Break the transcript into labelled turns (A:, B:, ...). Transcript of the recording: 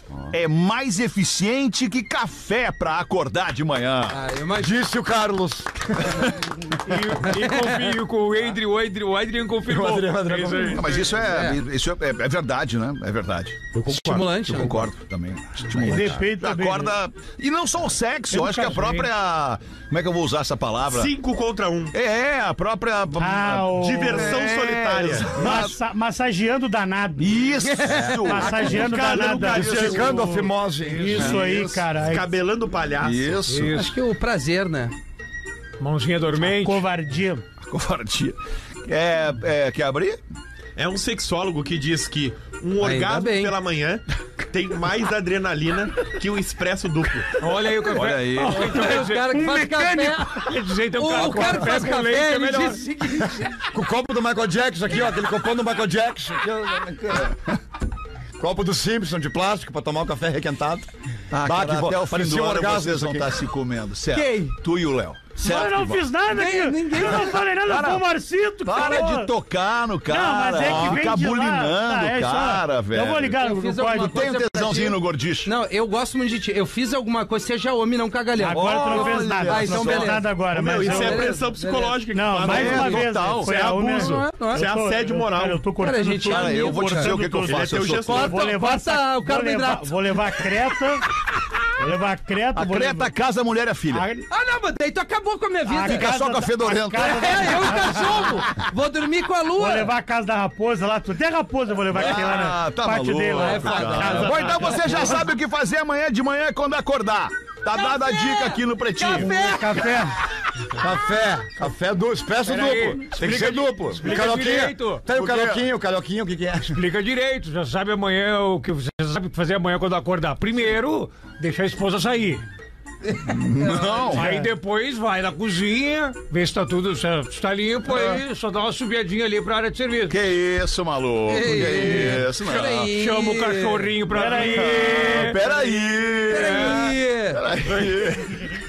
A: é mais eficiente que café pra acordar de manhã.
B: Ah, eu imagino.
C: Disse o Carlos.
D: E, e confio com Tipo, o Adrian, o Adrian, o Adrian confirmou.
C: O Adrian, o Adrian
D: É isso aí.
A: Ah, mas isso, é, isso é, é verdade, né? É verdade.
B: Estimulante,
A: Eu
B: né?
A: concordo também. Estimulante.
E: Depende também,
A: Acorda. E não só o sexo, eu acho que a
E: nunca
A: própria. Como é que eu vou usar essa palavra?
F: Cinco contra um.
A: É, a própria.
E: Ah, o...
F: Diversão
A: É.
F: solitária.
E: Massa- massageando o danado.
A: Isso!
F: É.
E: Massageando o
F: Cara,
E: danado.
F: nunca vi
E: Isso-
F: isso.
C: Chegando a fimose.
E: Isso aí, cara. aí-
F: Cabelando o palhaço.
A: Isso.
B: Acho que é o prazer, né?
D: Mãozinha dormente.
E: Covardia.
A: Covardia. É, é, quer abrir?
F: É um sexólogo que diz que um
B: Ainda
F: orgasmo
B: bem.
F: pela manhã tem mais adrenalina que um expresso duplo.
D: Olha aí o café.
A: Olha aí.
B: O cara que faz café.
D: Quer dizer,
E: um
D: então,
B: O,
D: Um cara,
B: o cara que faz
D: com leite
B: café,
D: é
B: ele
D: melhor.
B: diz assim, o seguinte.
C: Com o copo do Michael Jackson aqui, ó. Aquele copão do Michael Jackson. aqui, ó. Copo do Simpson de plástico pra tomar o café requentado.
A: Ah,
C: Bah,
A: cara,
C: que vo-
A: até o fim
C: parecia
A: do
C: um
A: ano
C: orgasmo
A: vocês
C: isso
A: vão
C: aqui.
A: estar se comendo. Certo.
B: Quem?
A: Tu e o Léo. Certo
E: Eu
A: que
E: não
A: vão.
E: fiz nada aqui.
B: ninguém-
E: Eu não falei nada,
A: Cara,
E: foi o Marcito.
A: Para
E: cara.
A: de tocar no cara.
E: Não, mas é que vem
A: Fica
E: de lá.
A: bulinando
E: Tá, é
A: o
E: isso aí.
A: cara, velho.
E: Eu vou ligar
B: Eu
E: no
B: fiz
E: código.
B: alguma
A: Tem um
B: Coisa pra
A: tesãozinho
B: ti.
A: no gordicho.
B: Não, eu gosto muito de ti. Eu fiz alguma coisa, seja homem, não cagalhão.
E: Agora tu não
B: Olha,
E: fez nada.
B: Ah,
E: tu não
B: então
E: fez
B: beleza.
E: nada agora,
B: Ô,
E: mas
B: meu,
F: Não,
E: eu-
F: isso é
B: beleza,
F: pressão
B: beleza.
F: psicológica. que
E: Não,
F: faz,
E: mais
F: né?
E: uma vez.
F: Total.
E: né?
F: Isso é
E: Será o
F: abuso.
E: mesmo.
B: Não é?
F: Isso é
E: Eu tô-
F: assédio moral.
E: Cara, eu tô
B: Cara, a
E: cortando
B: gente
E: tudo.
B: é
A: Cara, eu vou te
E: Cortando
A: dizer o que, que eu
E: tudo. né?
A: faço. Eu
F: Ele é teu
A: sou
F: gestor.
E: Eu vou
B: Corta-
E: levar
B: corta
E: essa-
B: o carboidrato.
E: Vou levar, vou levar a Creta. vou levar a Creta.
A: A
E: vou
A: Creta,
E: levar-
A: casa, a mulher e a filha.
E: a-
B: Ah, não, mas daí tu acabou com a minha vida.
E: a
A: Fica
E: casa
A: só com a
E: da-
A: fedorenta.
E: casa da-
B: É, eu e o cachorro. Vou dormir com a lua.
E: Vou levar a casa da raposa lá, tu tem a raposa, eu vou levar aquele lá na
A: Ah, tá
E: pátio
A: maluco.
E: dele lá.
A: É
B: foda.
E: Casa-
A: Bom, então você já sabe o que fazer amanhã de manhã quando acordar. Tá dada a dica aqui no Pretinho.
B: Café.
E: Café.
C: Café, café duplo, espécie
D: Pera aí,
C: duplo. Tem que ser
D: explica-
C: duplo.
D: explica
C: Caroquinho.
D: direito.
C: Tem o
D: Porque-
C: caroquinho, o caroquinho, o que que é?
D: Explica direito, já sabe amanhã o que você sabe o que fazer amanhã quando acordar. Primeiro, deixa a esposa sair.
A: Não.
E: É.
D: Aí depois vai na cozinha, vê se tá tudo certo, se tá limpo,
A: É.
D: aí só dá uma subidinha ali pra área de serviço.
A: Que isso, maluco. Que, isso, não. Peraí.
B: Peraí.
D: Chama o cachorrinho pra
E: Peraí.
D: vir.
A: Peraí.
B: Peraí.